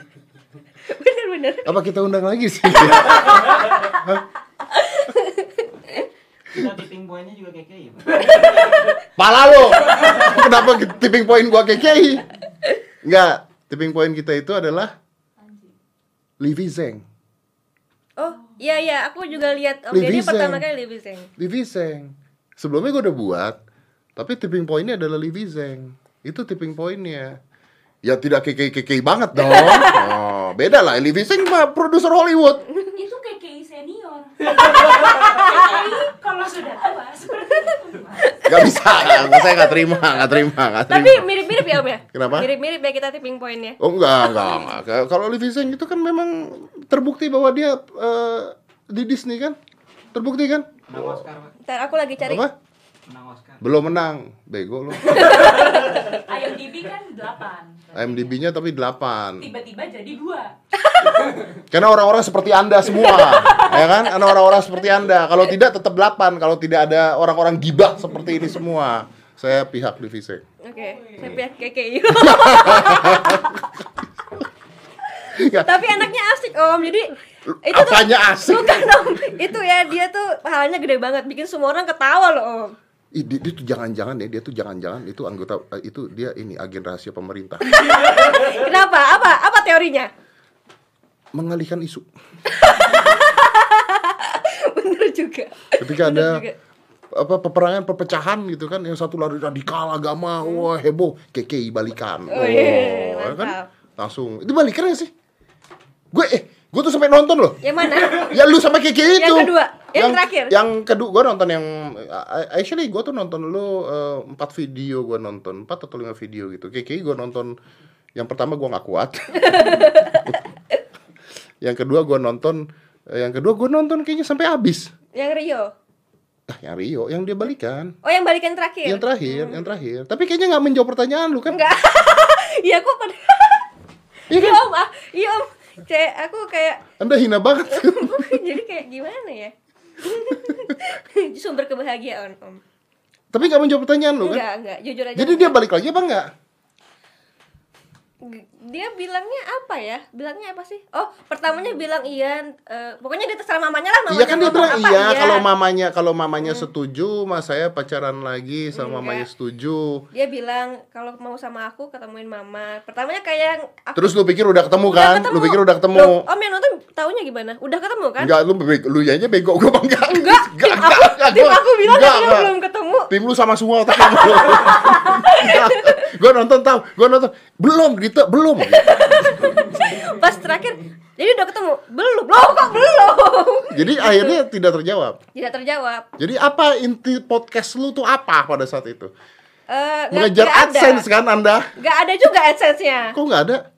Bener-bener. Apa kita undang lagi sih? Kita tipping pointnya juga kayak Pala lo. Kenapa tipping point gua KKI? Enggak, tipping point kita itu adalah Livi Zeng. Oh, iya iya, aku juga lihat Om Livi Deddy pertama Zeng. kali Livi Zeng. Livi Zeng. Sebelumnya gue udah buat, tapi tipping pointnya adalah Livi Zeng. Itu tipping pointnya. Ya tidak KKI-KKI banget dong. Oh, beda lah. Livi Zeng mah produser Hollywood. Senior KKI kalau sudah tua seperti itu. Gak bisa, nggak, saya nggak terima, nggak terima, nggak terima. Tapi mirip-mirip ya Om ya? Kenapa? Mirip-mirip ya kita tipping pointnya. Oh enggak, enggak, enggak. Kalau Livi Zeng itu kan memang terbukti bahwa dia eh, di Disney kan? Terbukti kan? Menang Oscar, Pak. Ntar aku lagi cari. Apa? Menang Oscar. Belum menang. Bego lu. IMDb kan 8 IMDb-nya tapi 8. tiba-tiba jadi dua Karena orang-orang seperti Anda semua, ya kan? Karena orang-orang seperti Anda. Kalau tidak tetap 8, kalau tidak ada orang-orang gibah seperti ini semua. Saya pihak Zeng. Oke, saya pihak KKI. Ya, Tapi anaknya asik Om. Jadi itu tuh apanya asik? bukan Om. Itu ya dia tuh pahalanya gede banget, bikin semua orang ketawa loh Om. Ih, dia, dia tuh jangan-jangan ya, dia tuh jangan-jangan itu anggota eh, itu dia ini agen rahasia pemerintah. Kenapa? Apa? Apa teorinya? Mengalihkan isu. Bener juga. Ketika Bener ada juga. apa peperangan perpecahan gitu kan yang satu lari radikal agama wah heboh KKI balikan Oh, iya, ya kan mantap. langsung itu balikan gak sih gue eh Gue tuh sampai nonton loh. Yang mana? Ya lu sama Keke itu. Yang kedua, yang terakhir. Yang kedua gue nonton yang actually gue tuh nonton lu eh, empat video gue nonton empat atau lima video gitu. Keke gue nonton yang pertama gue nggak kuat. yang kedua gue nonton eh, yang kedua gue nonton kayaknya sampai habis. Yang Rio. Ah, yang Rio, yang dia balikan. Oh, yang balikan terakhir. Yang terakhir, yang terakhir. Tapi kayaknya nggak menjawab pertanyaan lu kan? Enggak. Iya, aku pada Iya Iya, kan? Om. Ah, iya, Om. Kayak aku kayak Anda hina banget. jadi kayak gimana ya? Sumber kebahagiaan, Om. Tapi nggak menjawab pertanyaan lu kan? Enggak, enggak, jujur aja. Jadi dia balik lagi apa enggak? Dia bilangnya apa ya? Bilangnya apa sih? Oh, pertamanya bilang iya, eh, pokoknya dia terserah mamanya lah, mamanya Iya kan dia bilang apa, iya kalau mamanya kalau mamanya setuju, mas saya pacaran lagi sama Enggak. mamanya setuju. Dia bilang kalau mau sama aku ketemuin mama. Pertamanya kayak aku Terus lu pikir udah ketemu Udah kan? ketemu. Lu pikir udah ketemu? Loh, Om yang nonton taunya gimana? Udah ketemu kan? Enggak, lu bego, lu aja bego gua bang enggak. Enggak, tim aku, tim gua- aku bilang enggak, enggak. belum ketemu. Tim lu sama semua belum. Gue nonton tahu, gue nonton belum gitu, belum. Pas terakhir, jadi udah ketemu? Belum, belum kok belum. Jadi akhirnya tidak terjawab. Tidak terjawab. Jadi apa inti podcast lu tuh apa pada saat itu? Nggak- Mengejar ada. AdSense kan Anda? Nggak ada juga AdSense-nya. Kok nggak ada?